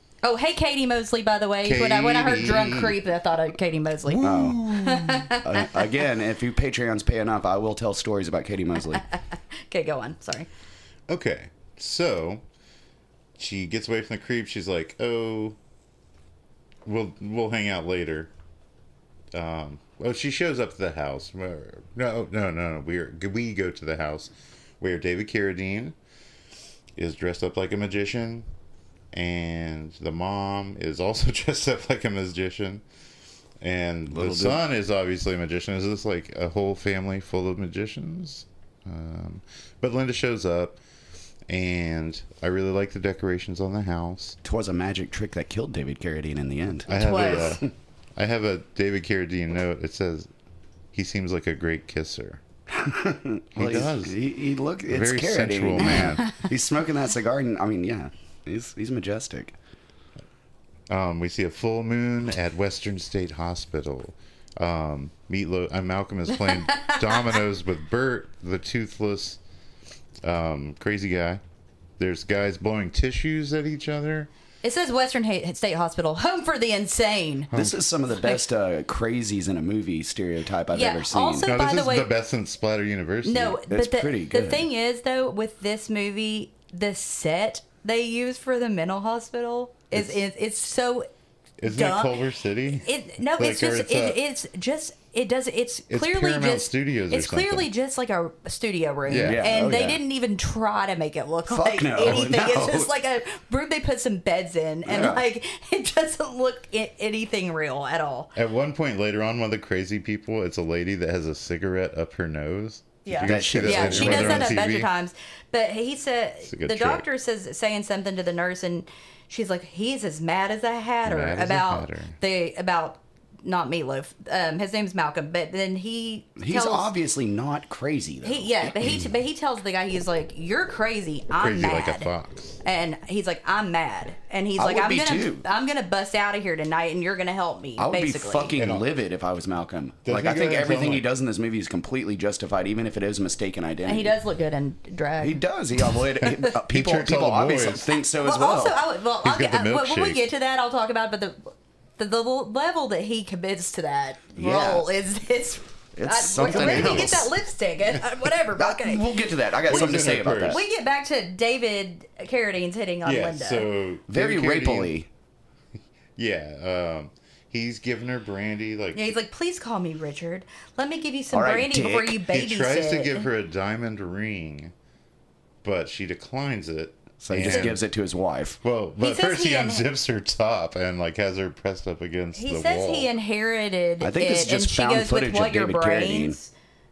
oh, hey, Katie Mosley. By the way, when I when I heard Katie. "drunk creep," I thought of Katie Mosley. Uh, Oh. again, if you Patreons pay enough, I will tell stories about Katie Mosley. Okay, go on. Sorry. Okay, so she gets away from the creep. She's like, "Oh, we'll we'll hang out later." Um, well, she shows up to the house. No, no, no, no. We are, we go to the house where David Carradine is dressed up like a magician, and the mom is also dressed up like a magician, and Little the bit. son is obviously a magician. Is this like a whole family full of magicians? Um, but Linda shows up, and I really like the decorations on the house. Twas a magic trick that killed David Carradine in the end. I have Twas. a, uh, I have a David Carradine note. It says, "He seems like a great kisser." he Well, he's- does. He, he look. It's very Carradine. sensual man. he's smoking that cigar, and I mean, yeah, he's he's majestic. Um, we see a full moon at Western State Hospital. Um, Meatloaf, uh, Malcolm is playing dominoes with Bert, the toothless, um, crazy guy. There's guys blowing tissues at each other. It says Western Ha- State Hospital, home for the insane. Um, This is some of the best uh, crazies in a movie stereotype I've Yeah, ever seen. also- No, By this the is way- the best in Splatter University. No, That's but the, pretty the good. thing is though, with this movie, the set they use for the mental hospital is it's, it's so isn't dumb. it Culver City? it no, Like, it's or just it's it's, a- it's just it does it's, clearly Paramount just Studios or it's clearly something. just like a studio room, Yeah. Yeah, and oh they yeah. didn't even try to make it look Fuck like no, anything. It's no. just like a room they put some beds in, and Yeah. like it doesn't look i anything real at all. At one point later on, one of the crazy people, it's a lady that has a cigarette up her nose. Yeah. You That can see shit is Yeah, later she on does on that a TV. bunch of times. But he said a good the trick. doctor says saying something to the nurse, and she's like, "He's as mad as a hatter Mad as a about hatter. the about not meatloaf. Um, his name's Malcolm, but then he he's tells, obviously not crazy though. He, yeah, but he but he tells the guy he's like, "You're crazy. I'm Mm-hmm. Crazy mad." like a fox. And he's like, "I'm mad," and he's I like, would "I'm be gonna too. I'm gonna bust out of here tonight, and you're gonna help me." I would basically. be fucking And I'll- livid if I was Malcolm. Doesn't Like he I go think ahead and tell everything him, he like- does in this movie is completely justified, even if it is a mistaken identity. And he does look good in drag. He does. He avoid uh, people. tricks people all the obviously boys. think so as well. well, also, I would, well, He's I'll got get, the I- well, when we milkshake. get to that, I'll talk about. But the the, the level that he commits to that Yeah. role is it's I, It's where- something where did else. he get that lipstick? And, uh, whatever. but Uh, Okay. We'll get to that. I got What something to is say it about that. first? We get back to David Carradine's hitting on Yeah, Linda. so Very David Carradine- rapily. Yeah, um, he's giving her brandy. Like yeah, he's like, please call me Richard. Let me give you some All right, brandy before dick." you he babysit. tries to give her a diamond ring, but she declines it. So he just and- gives it to his wife. Well, but says first he, he in- unzips her top and like has her pressed up against He the says wall. he inherited. I think this it, is just and she found goes footage with of what your David Carradine. brains.